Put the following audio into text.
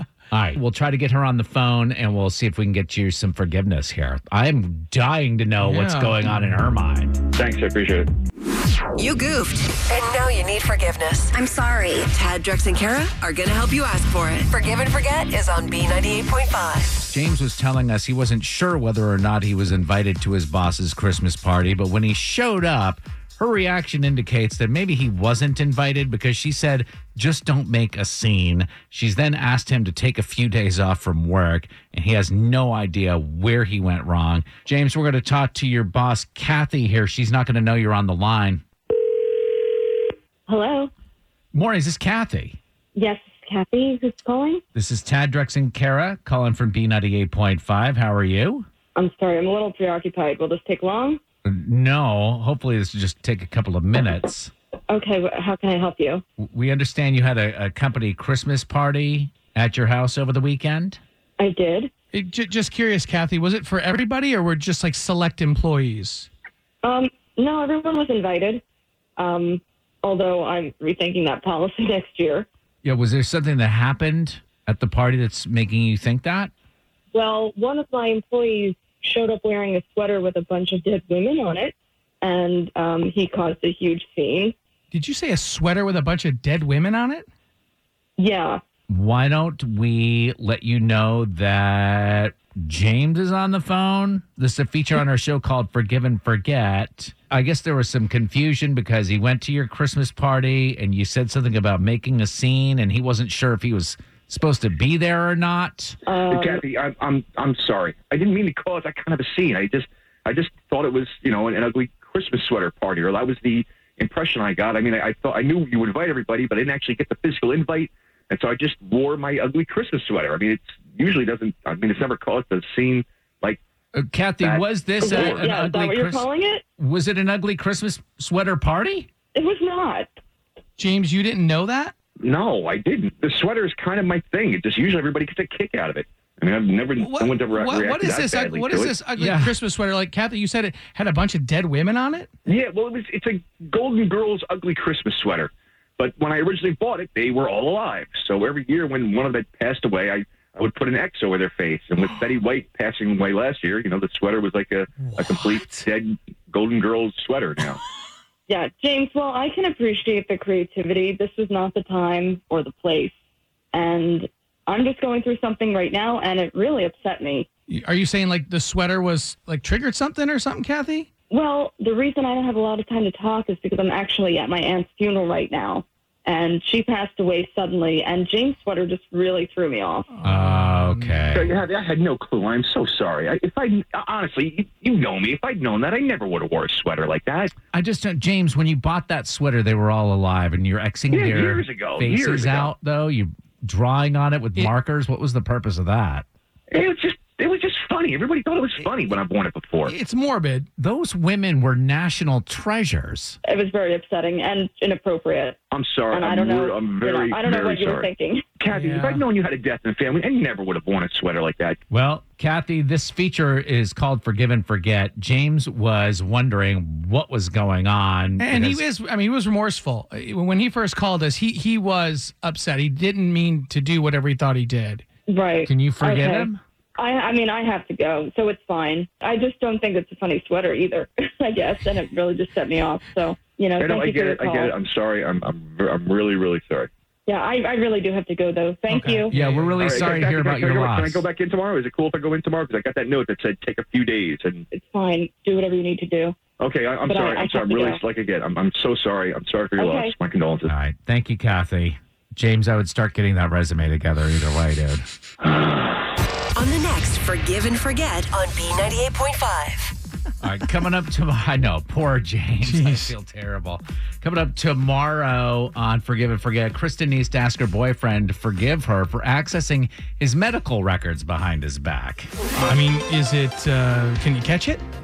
All right, we'll try to get her on the phone and we'll see if we can get you some forgiveness here. I'm dying to know what's Yeah. going on in her mind. thanks. I appreciate it. You goofed, and now you need forgiveness. I'm sorry. Tad, Drex, and Kara are going to help you ask for it. Forgive and Forget is on B98.5. James was telling us he wasn't sure whether or not he was invited to his boss's Christmas party, but when he showed up, her reaction indicates that maybe he wasn't invited because she said, just don't make a scene. She's then asked him to take a few days off from work, and he has no idea where he went wrong. James, we're going to talk to your boss, Kathy, here. She's not going to know you're on the line. Hello. Morning, is this Kathy? Yes, Kathy who's calling. This is Tad Drex and Kara calling from B98.5. How are you? I'm sorry, I'm a little preoccupied. Will this take long? No, hopefully this will just take a couple of minutes. Okay, wh- how can I help you? We understand you had a, a company Christmas party at your house over the weekend. I did. It- ju- just curious, Kathy, was it for everybody or were just like select employees? Um, no, everyone was invited. Um, although I'm rethinking that policy next year. Yeah, was there something that happened at the party that's making you think that? Well, one of my employees showed up wearing a sweater with a bunch of dead women on it, and um, he caused a huge scene. Did you say a sweater with a bunch of dead women on it? Yeah. Why don't we let you know that James is on the phone? This is a feature on our show called Forgive and Forget. I guess there was some confusion because he went to your Christmas party and you said something about making a scene and he wasn't sure if he was supposed to be there or not. Um, Kathy, I'm, I'm. I'm sorry. I didn't mean to cause that kind of a scene. I just. I just thought it was, you know, an, an ugly Christmas sweater party, or that was the, impression I got. I mean, I, I thought I knew you would invite everybody, but I didn't actually get the physical invite, and so I just wore my ugly Christmas sweater. I mean, it's usually doesn't. I mean, it's never caused a scene like Uh, Kathy, That- was this a, an yeah, is that ugly what you're Chris- calling it? was it an ugly Christmas sweater party? It was not. James, you didn't know that? No, I didn't. The sweater is kind of my thing. It just usually everybody gets a kick out of it. I mean, I've never, What, no one's ever what- reacted what is that this? badly ug- What to is it. this ugly Yeah. Christmas sweater? Like Kathy, you said it had a bunch of dead women on it. Yeah, well, it was. It's a Golden Girls ugly Christmas sweater. But when I originally bought it, they were all alive. So every year when one of them passed away, I, I would put an X over their face. And with Betty White passing away last year, you know, the sweater was like a, a complete dead Golden Girls sweater now. Yeah, James, well, I can appreciate the creativity. This is not the time or the place. And I'm just going through something right now, and it really upset me. Are you saying like the sweater was like triggered something or something, Kathy? Well, the reason I don't have a lot of time to talk is because I'm actually at my aunt's funeral right now. And she passed away suddenly, and James' sweater just really threw me off. Um, So, okay. yeah, I had no clue. I'm so sorry. I, if I honestly, you you know me. If I'd known that, I never would have wore a sweater like that. I just don't, James, when you bought that sweater, they were all alive, and you're Xing Yeah, their years ago, faces years ago. out though. You're drawing on it with It- markers. What was the purpose of that? It was just, it was just funny. Everybody thought it was funny when I've worn it before. It's morbid. Those women were national treasures. It was very upsetting and inappropriate. I'm sorry. And I'm I don't know. re- I'm you very, know, I don't know very what you were sorry. thinking. Kathy, if Yeah. I'd known you had a death in the family, I never would have worn a sweater like that. Well, Kathy, this feature is called Forgive and Forget. James was wondering what was going on. And he because- is. I mean, he was remorseful Uh, when he first called us. He he was upset. He didn't mean to do whatever he thought he did. Right. Can you forgive Okay. him? I, I mean, I have to go, so it's fine. I just don't think it's a funny sweater either, I guess, and it really just set me off. So, you know, I know, thank I you get for it. your I get it. call. I'm sorry. I'm, I'm, ver- I'm really, really sorry. yeah, I, I really do have to go, though. Thank Okay. you. Yeah, we're really All right, sorry Kathy, to hear can I- about can I your go- loss. Can I go back in tomorrow? Is it cool if I go in tomorrow? Because I got that note that said take a few days. And It's fine. Do whatever you need to do. okay, I, I'm But I- sorry. I I, am sorry. have I'm to really go. like again. I'm, I'm so sorry. I'm sorry for your Okay. loss. My condolences. All right. Thank you, Kathy. James, I would start getting that resume together either way, dude. On the next Forgive and Forget on B98.5. All right, coming up tomorrow. I know, poor James. I feel terrible. Coming up tomorrow on Forgive and Forget, Kristen needs to ask her boyfriend to forgive her for accessing his medical records behind his back. I mean, is it? Uh, can you catch it?